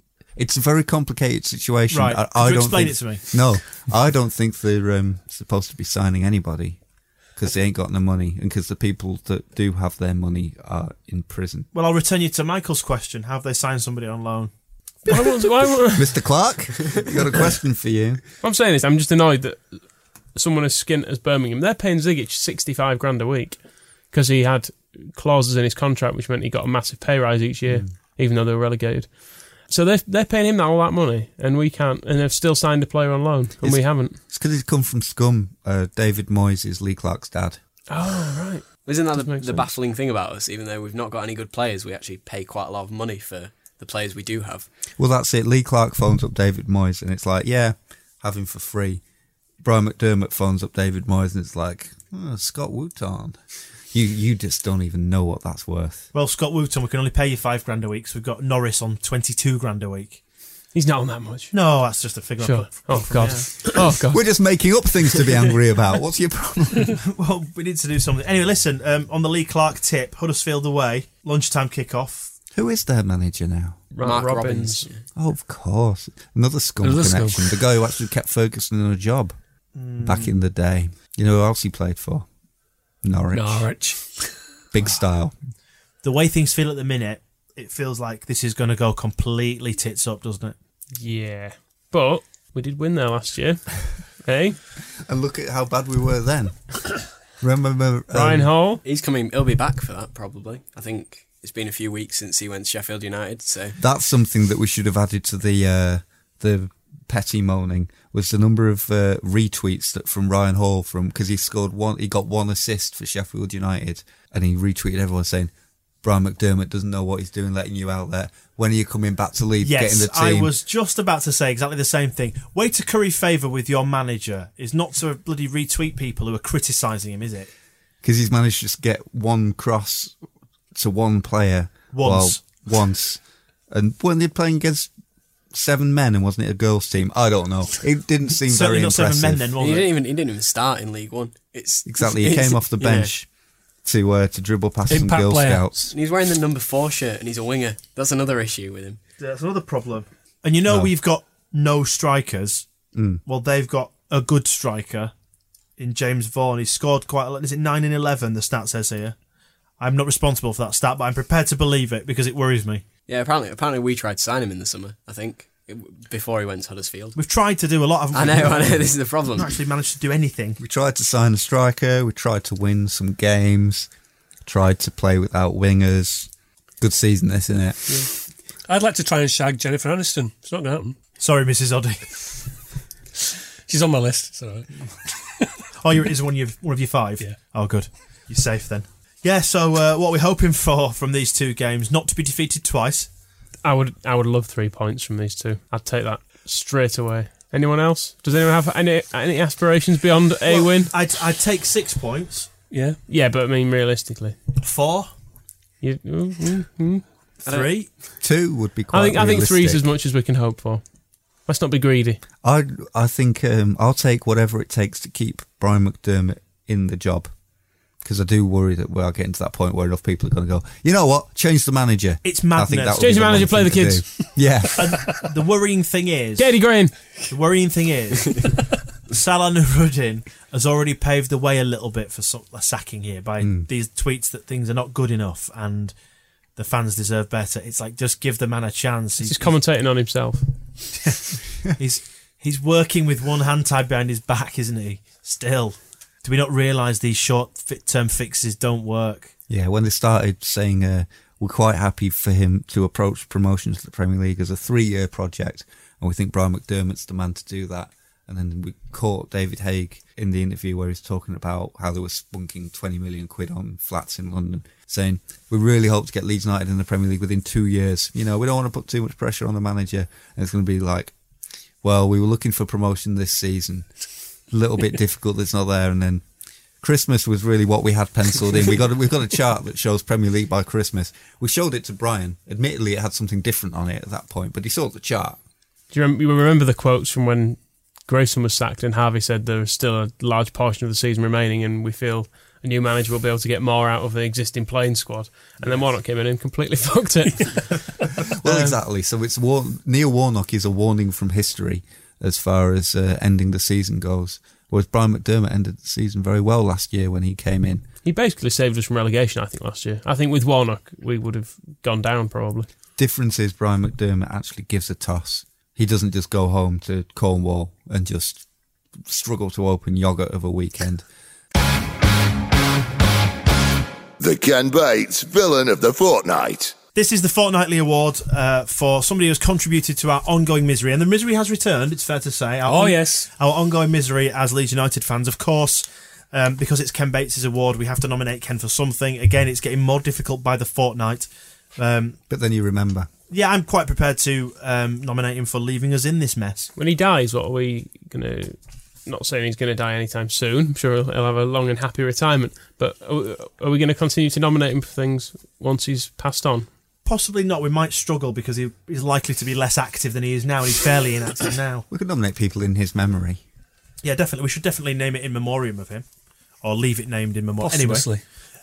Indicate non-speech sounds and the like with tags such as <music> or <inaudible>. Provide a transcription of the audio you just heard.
it's a very complicated situation. Right. I, Could I you don't explain think- it to me? <laughs> No, I don't think they're um, supposed to be signing anybody because they ain't got no money, and because the people that do have their money are in prison. Well, I'll return you to Michael's question. Have they signed somebody on loan? Why won't- why won't- <laughs> Mr. Clark, I've got a question for you. I'm saying this. I'm just annoyed that someone as skint as Birmingham, they're paying Zigic 65 grand a week because he had clauses in his contract which meant he got a massive pay rise each year, even though they were relegated. So they're, they're paying him that, all that money, and we can't, and they've still signed a player on loan, and Is- we haven't. It's because he's come from Scum. Uh, David Moyes is Lee Clark's dad. Oh, right. Isn't that Does the, make the sense. baffling thing about us? Even though we've not got any good players, we actually pay quite a lot of money for the players we do have. Well, that's it. Lee Clark phones up David Moyes, and it's like, yeah, have him for free. Brian McDermott phones up David Moyes, and it's like, oh, Scott Wooton. You you just don't even know what that's worth. Well, Scott Wooton, we can only pay you five grand a week, so we've got Norris on 22 grand a week. He's not on that much. No, that's just a figure. I Sure. put- Oh, God. Oh, God. We're just making up things to be angry about. What's your problem? <laughs> <laughs> Well, we need to do something. Anyway, listen, um, on the Lee Clark tip, Huddersfield away, lunchtime kickoff. Who is their manager now? Ra- Mark Robbins. Oh, of course, another scum Another scum. connection. The guy who actually kept Ferguson on a job back in the day. You know who else he played for? Norwich. Norwich. Big style. The way things feel at the minute, it feels like this is going to go completely tits up, doesn't it? Yeah. But we did win there last <laughs> year. hey? And look at how bad we were then. Remember, um, Ryan Hall? He's coming. He'll be back for that probably. I think it's been a few weeks since he went to Sheffield United. So that's something that we should have added to the uh, the petty moaning was the number of uh, retweets that from Ryan Hall from because he scored one he got one assist for Sheffield United and he retweeted everyone saying Brian McDermott doesn't know what he's doing letting you out there when are you coming back to lead getting the Yes, team I was just about to say exactly the same thing. Way to curry favour with your manager is not to bloody retweet people who are criticising him, is it? because he's managed to just get one cross to one player Once. Well, once, and when they're playing against seven men, and wasn't it a girls' team? I don't know. It didn't seem Certainly very not impressive. seven men then, and was he didn't it? even he didn't even start in League One. It's <laughs> Exactly, he it's- came off the you know. bench to uh, to dribble past some Impact Girl player. Scouts. And he's wearing the number four shirt, and he's a winger. That's another issue with him. That's another problem. And you know we've got no strikers. Mm. Well, they've got a good striker in James Vaughan. He scored quite a lot. Is it 9 and 11, the stat says here? I'm not responsible for that stat, but I'm prepared to believe it because it worries me. Yeah, apparently, apparently we tried to sign him in the summer. I think it- before he went to Huddersfield. We've tried to do a lot, haven't I we? know, I know. This is the <laughs> problem. Not actually managed to do anything. We tried to sign a striker. We tried to win some games. Tried to play without wingers. Good season, this isn't it? I'd like to try and shag Jennifer Aniston. It's not going to happen. Sorry, Mrs. Oddie. She's on my list. It's all right. <laughs> Oh, you're, is one of your, one of your five? Yeah. Oh, good. You're safe then. Yeah. So, uh, what we're hoping for from these two games, not to be defeated twice. I would I would love three points from these two. I'd take that straight away. Anyone else? Does anyone have any any aspirations beyond a Well, win? I'd, I'd take six points. Yeah. Yeah, but I mean realistically, Four, you, mm, mm, mm. don't- three. Two would be quite. I think I think three's realistic. as much as we can hope for. Let's not be greedy. I I think um, I'll take whatever it takes to keep Brian McDermott in the job because I do worry that we're getting to that point where enough people are going to go. You know what? Change the manager. It's I think madness. that would Change be the manager, one play the thing to kids. do. <laughs> <laughs> yeah, The worrying thing is, Katie Green. the worrying thing is, Salah Nuruddin has already paved the way a little bit for so- a sacking here by these tweets that things are not good enough and the fans deserve better. It's like just give the man a chance. He's He's just commentating on himself. He's he's working with one hand tied behind his back, isn't he? Still, do we not realise these short fit term fixes don't work? yeah. When they started saying uh, we're quite happy for him to approach promotion to the Premier League as a three-year project, and we think Brian McDermott's the man to do that. And then we caught David Haig in the interview where he's talking about how they were spunking 20 million quid on flats in London, saying, We really hope to get Leeds United in the Premier League within two years. You know, we don't want to put too much pressure on the manager. And it's going to be like, Well, we were looking for promotion this season. A little bit difficult, it's not there. And then Christmas was really what we had penciled in. We got a, we've got a chart that shows Premier League by Christmas. We showed it to Brian. Admittedly, it had something different on it at that point, but he saw the chart. Do you, rem- you remember the quotes from when Grayson was sacked and Harvey said there is still a large portion of the season remaining, and we feel a new manager will be able to get more out of the existing playing squad. And then Warnock came in and completely <laughs> fucked it. Well, exactly. So it's war- Neil Warnock is a warning from history as far as uh, ending the season goes. Whereas Brian McDermott ended the season very well last year when he came in. he basically saved us from relegation, I think, last year. I think with Warnock, we would have gone down probably. Difference is Brian McDermott actually gives a toss. He doesn't just go home to Cornwall and just struggle to open yogurt of a weekend. The Ken Bates Villain of the Fortnight. This is the fortnightly award uh, for somebody who's contributed to our ongoing misery, and the misery has returned. It's fair to say. Our Oh, yes. our ongoing misery as Leeds United fans, of course. Um, because it's Ken Bates's award, we have to nominate Ken for something. Again, it's getting more difficult by the fortnight. Um, But then you remember. yeah, I'm quite prepared to um, nominate him for leaving us in this mess. When he dies, what are we going to. Not saying he's going to die anytime soon. I'm sure he'll he'll have a long and happy retirement. But are we- are we going to continue to nominate him for things once he's passed on? Possibly not. We might struggle because he is likely to be less active than he is now. He's fairly inactive now. We could nominate people in his memory. Yeah, definitely. We should definitely name it in memoriam of him, or leave it named in memoriam. Anyway, Posthumously.